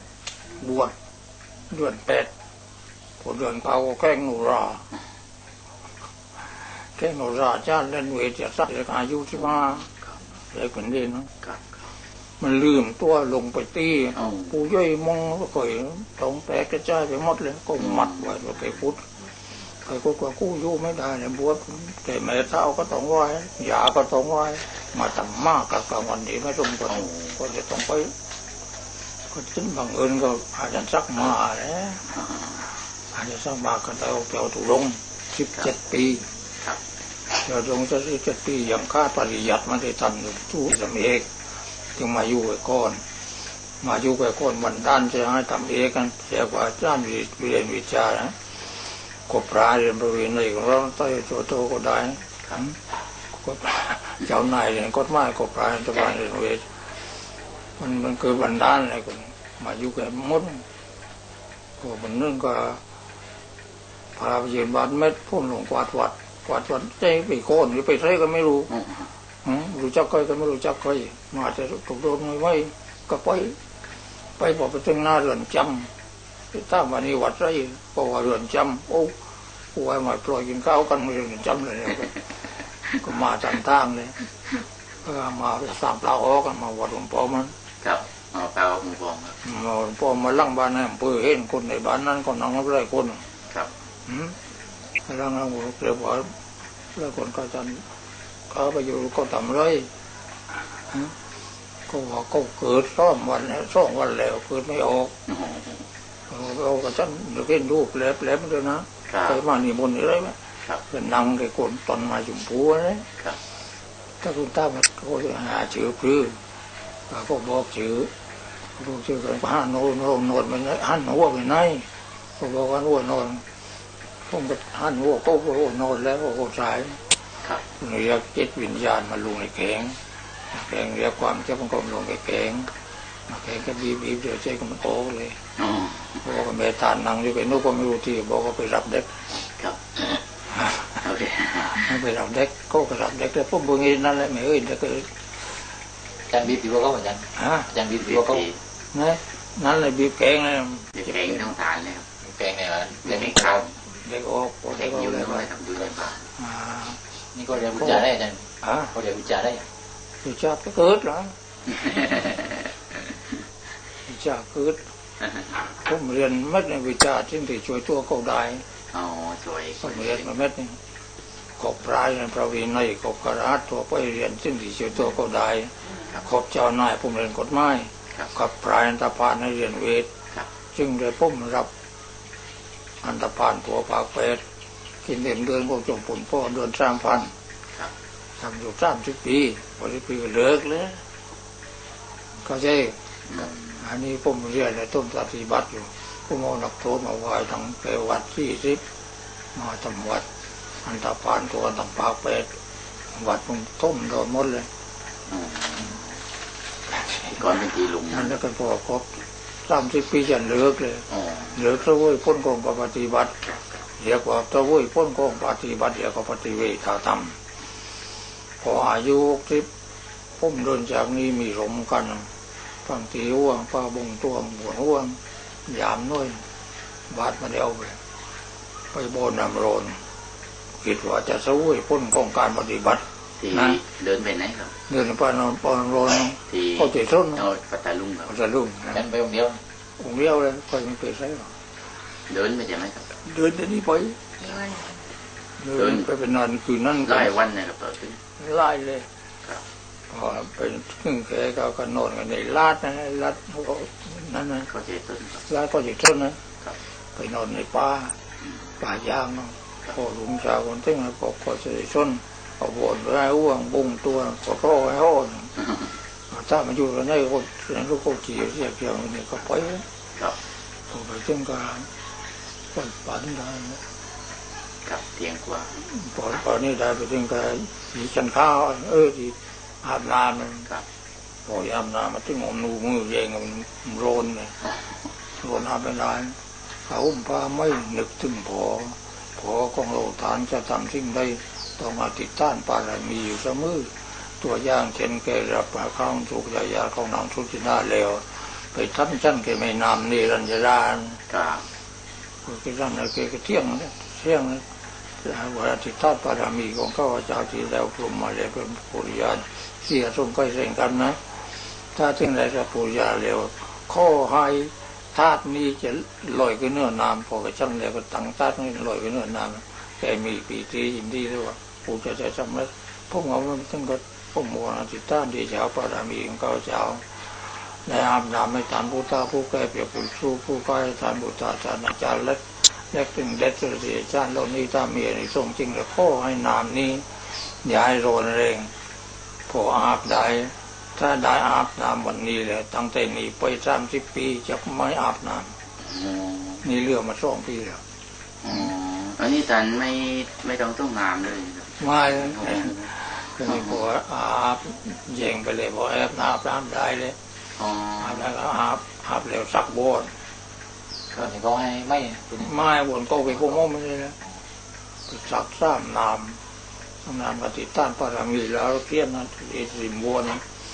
แกล้งหนูราแกล้งหนูราจ้าเล่นเวทจะสักเด็กอายุสิบห้าเด็กคนเดีนะครับมันลืมตัวลงไปตีปูย่อยมองก็เห็นท้องแตกกระจายไปหมดเลยก็มัดไว้ไปพุทธใครก็กว่ากู้ยู่ไม่ได้เนี่ยบวชแต่แม่เท้าก็ต้องไหวยาก็ต้องไหวมาทำมากกับกลางวันนี้ไม่ต้องก็ก็จะต้องไปก็ถึงบังเอิญก็อาจจะสักมาแล้ว อาจจะสักมากันแต่เอาเปียวถูกลงสิบเจ็ดปีครับเปียวถูกลงจะสิบเจ็ดปียังค่าปริยัติมาได้ทำอยู่ทุกสำเอกจึงมาอยู่ไว้ก่อน มาอยู่ไว้ก่อนวันด้านจะให้ทำเอกกันเสียกว่าอาจารย์วิเรียนวิชานะก็ปลาเรียนประเวณีของเราใต้โจโตก็ได้ครับเจ้านายเรียนกฎหมายก็ปลาจะบานเรียนเวทมันมันเกิดวันดานอะไรกันมาอยู่กับมดก็มันนึงก็ พาไปยืนบาดเม็ดพ่นลงกวาดวัดกวาดวัดใจไปโค่นหรือไปใช้ก็ไม่รู้อืมหืมรู้จักใครก็ไม่รู้จักใครมาจะถูกโดนไม่ไหวก็ไปไปบอกไปถึงหน้าเรือนจำไปตั้งวันนี้วัดไรก็ว่าเรือนจำโอ้ผู้ไว้มาปล่อยกินข้าวกันไม่เรือนจำเลยเนี่ยก็ก็มาตามทางเลยก็มาไปสามปลาออกกันมาวัดหลวงพ่อมันครับเอาเปล่าหมูฟองครับมาหลวงพ่อมาลั่งบ้านในอำเภอเห็นคนในบ้านนั้นก็นั่งรับไรคนครับ หืมลั่งนั่งเรียกว่าแล้วคนก็จันเขาไปอยู่ก็ทำไรหืมก็ว่าก็เกิดสองวันแล้วสองวันแล้วเกิดไม่ออกโอ้โหเราก็ฉันเห็นรูปแลบๆด้วยนะครับเคยมานี่บนอะไรไหมครับเป็นนังไอ้คนตอนมาจุมพูนะครับถ้าคุณตามันก็จะหาชื่อพลื้เขาก็บอกชื่อบอกชื่อกันหันโนนโนนโนนไปไหนหันหัวไปไหนเขาบอกว่าหัวนอน ผมก็หันหัวก็โอ้นอนแล้วก็สายเรียกจิตวิญญาณมาลงในแข็งแข็งเรียกความเจ็บมันก็ลงในแข็งแข็งก็บีบบีบเดี๋ยวใจก็มันโตเลยบอกว่าแม่ทานนั่งอยู่กับนุกก็ไม่รู้ที่บอกว่าไปรับเด็กครับไปรับเด็กก็ไปรับเด็กแต่พวกเบิ่งเองนั่นแหละไม่เอ้ยเด็กก็จารย์บีบถือว่าเขาเหมือนกันฮะจารย์บีบถืบีอบว่าเขาตีนะนั่นเลยบีบแกงเลยบีบแข็งต้องทานเลยแปลงเนี่ยนะเด็เรียกนไม่ไม่ เด็กออกเด็กอยู่เลในยบ้าว่านทำดูในบ้านอ่านี่ก็เรียนวิชาได้อาจารย์เขาเรียนวิชาได้วิชาก็เกิดเหรอวิชาเกิดผมเรียนเม็ดในวิชาที่ที่ช่วยตัวเขาได้อ๋อสวยผมเรียนมาเม็ดนึงขอบปลายในพระวินัยขอบกระดาษตัวไปเรียนสิ่งที่ช่วยตัวเขาได้ขอบเจ้านายผมเรียนกฎหมายครับขอบปลายอันตาพานให้เรียนเวทจึงได้ผมรับ อันตพานตัวปากเป็ดกินเต็มเดือนก็จงผลพ่อเดือนสามพันครับทำอยู่สามสิบปีพอสิบปีก็เลิกเลยก็ใช่อืมอันนี้ผมเรียนในต้นปฏิบัติอยู่ผมเอาหนักโทษมาไหว้ทั้งไปวัดที่สิบมาทำวัด อันตพานตัวต่างปากเป็ดวัดมันท่มโดนหมดเลยอืมก่อนเป็นทีลุงนั่นแล้วก็พอครบ สามสิบปีจะเลิกเลยอ๋อเหลือตะเวยพ้นกองปฏิบัติเรียกว่าตะเวยพ้นกองปฏิบัติเรียกว่าปฏิเวทาธรรมพออายุที่พุ่มเดินจากนี้มีสมกันบางทีห่วงป้าบงตัวหัวห่วงยามน้อยบาดมาเดียวไปไปโบนน้ำโรนคิดว่าจะสวยพ้นกองการปฏิบัติ ที่นะเดินไปไหนครับเดินไปนอนปอนโรนที่เขาติดส้นเอาปัตตาลุงครับเขาจะลุ่มอาจารย์ไปองค์เดียวองค์เดียวเลยคอยมันเปิดใช่หรอเดินไปใช่ไหมครับเดินเดี๋ยวนี้ไปเดินไปเป็นนอนคืนนั่นหลายวันนะครับต่อขึ้นไล่เลยครับพอเป็นขึ้นแกก็ก็นอนกันในลาดนะลาดเขาก็นั่นนะเขาจะต้นครับลาดก็จะต้นนะครับไปนอนในป่าป่ายางเนาะพอหลุงชาวคนเต้งก็ก็จะได้ชน เอาบนไปให้อ้วงบุงตัวก็ก็ให้ห้อนถ้ามันอยู่แล้วนี่ก็นั่นลูกก็ขี่เสียเกี่ยวนี่ก็ไปครับพอไปถึงก็ก็ป่านได้นะครับเตียงกว่าพอพอนี่ได้ไปถึงก็สีชันข้าวเออที่อาบน้ำนั่นครับพอยามน้ำมาถึงอมนูมือเองมันโรนเลยโรนอาเป็นไรเขาอุ้มพาไม่นึกถึงพอพอของเราทานจะทำสิ่งใด ต้องมาติดต้านปารมีอยู่เสมอตัวอย่างเช่นแกรับประข้างสุขยายาของนางสุจินาแล้วไปไปท่านชั้นแกไม่นำนี่รัญญาดานครับคือท่านอะไรแกก็เที่ยงนะเที่ยงนะเวลาที่ทอดปารามีของข้าพเจ้าที่แล้วกลุ่มมาแล้วเป็นปุริยาเสียสมก็เร่งกันนะ ถ้าถึงไรจะปุริยาเร็วข้อให้ธาตุนี้จะลอยขึ้นเนื้อนามพอกระชั้นแล้วก็ตั้งธาตุนี้ลอยขึ้นเนื้อนา มแกมีปีติยินดีด้วยว่าปูจะจะจำแล้วพวกเราไม่ต้องก็พวกมนาติตต้านที่เจ้าปารามีของข้าเจ้าในอาบน้ำให้ทานผู้ตาผู้แก่เปียบผู้สู้ผู้ใกล้ทานผู้ตาอาจารย์อาจารย์เล็กเล็กถึงเด็ดสุดที่อาจารย์เหล่านี้ถ้ามีในทรงจริงแล้วข้อให้น้ำนี้อย่าให้โรนแรงพออาบได้ถ้าได้อาบน้ำวันนี้เลยตั้งแต่นี้ไปสามสิบปีจะไม่อาบน้ำนี่เรื่องมาสองปีแล้ว อ๋ออันนี้ท่านไม่ไม่ต้องต้องงามเลยครับไม่อ๋อคือนี่พออาบแย่งไปเลยพอแอบน้ำน้ำได้เลยอ๋ออาบแล้วก็อาบอาบแล้วสักโบนตอนนี้ก็ให้ไม่ตัวนี้ไม้บนก็ไปพวกมอมันเลยนะไปสักซ้ำนามนามปฏิต้านปารามีแล้วเทียนนะเอสิมบัวนะ